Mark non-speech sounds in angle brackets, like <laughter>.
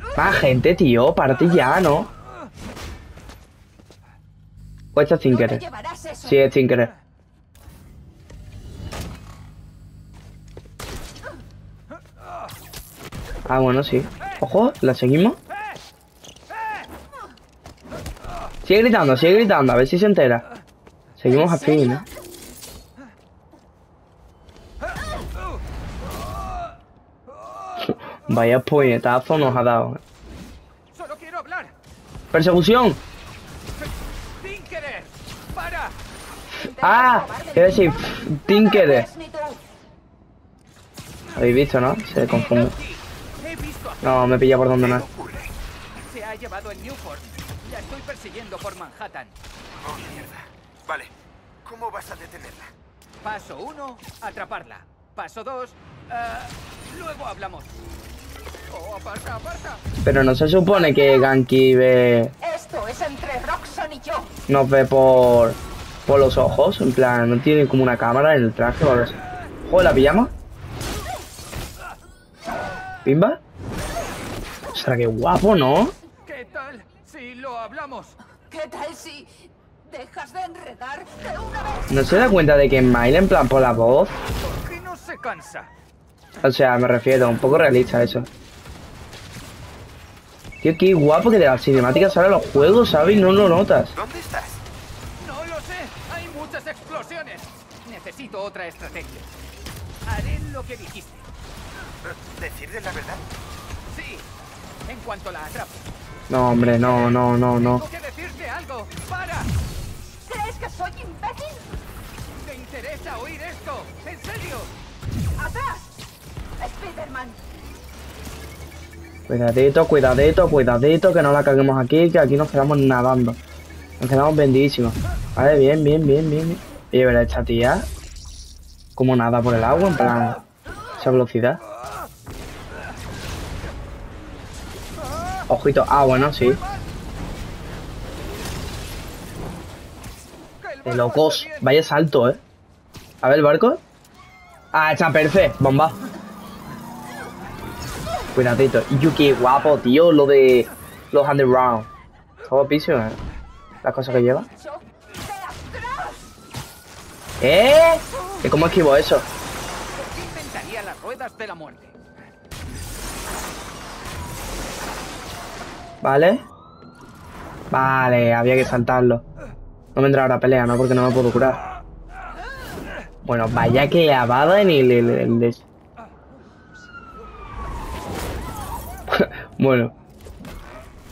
Más gente, tío. Parte ya, ¿no? O esto es sin No querer. Sí, es sin querer. Ah, bueno, sí. Ojo, ¿la seguimos? Sigue gritando, sigue gritando, a ver si se entera. Seguimos a fin, ¿no? <laughs> Vaya puñetazo nos ha dado. Solo quiero hablar. ¡Persecución! Para. ¡Ah! Quiero decir, Tinker. Ni tú. Habéis visto, ¿no? Se confunde. No, me pilla por donde no. Se ha llevado el Newport. La estoy persiguiendo por Manhattan. Oh, mierda. Vale. ¿Cómo vas a detenerla? Paso 1, atraparla. Paso 2, luego hablamos. Oh, aparta, aparta. Pero no se supone que Ganki ve, Esto es entre Roxon y yo. nos ve por, por los ojos. En plan, no tiene como una cámara en el traje o algo así. Joder, ¿la pillamos? ¿Pimba? O sea, qué guapo, ¿no? ¿Qué tal si lo hablamos? ¿Qué tal si dejas de enredar de una vez? ¿No se da cuenta de que Smile, en plan, por la voz? ¿Por qué no se cansa? O sea, me refiero, un poco realista eso. Tío, qué guapo que de las cinemáticas salen los juegos, ¿sabes? Y no lo notas. ¿Dónde estás? No lo sé. Hay muchas explosiones. Necesito otra estrategia. Haré lo que dijiste. ¿Decirle la verdad? En cuanto la atrapo. No, hombre, no, no, no, no. Tengo que decirte algo. ¡Para! ¿Crees que soy imbécil? ¿Te interesa oír esto? ¿En serio? ¡Atrás! Spiderman, Cuidadito, cuidadito, cuidadito, que no la caguemos aquí, que aquí nos quedamos nadando. Nos quedamos bendísimos. Vale, bien, bien, bien, bien. Oye, pero esta tía, como nada por el agua, en plan, esa velocidad. Ojito, ah, bueno, sí. De locos. está. Vaya salto, eh. A ver el barco. Ah, está perfecto, bomba. Cuidadito. Y yo qué guapo, tío, lo de los underground. Todo piso, eh. Las cosas que lleva. ¿Eh? ¿Y cómo esquivo eso? ¿Por qué inventaría las ruedas de la muerte? ¿Vale? Vale, había que saltarlo. No vendrá ahora pelea, ¿no? Porque no me puedo curar. Bueno, vaya que lavada en el... el- el de- <laughs> bueno.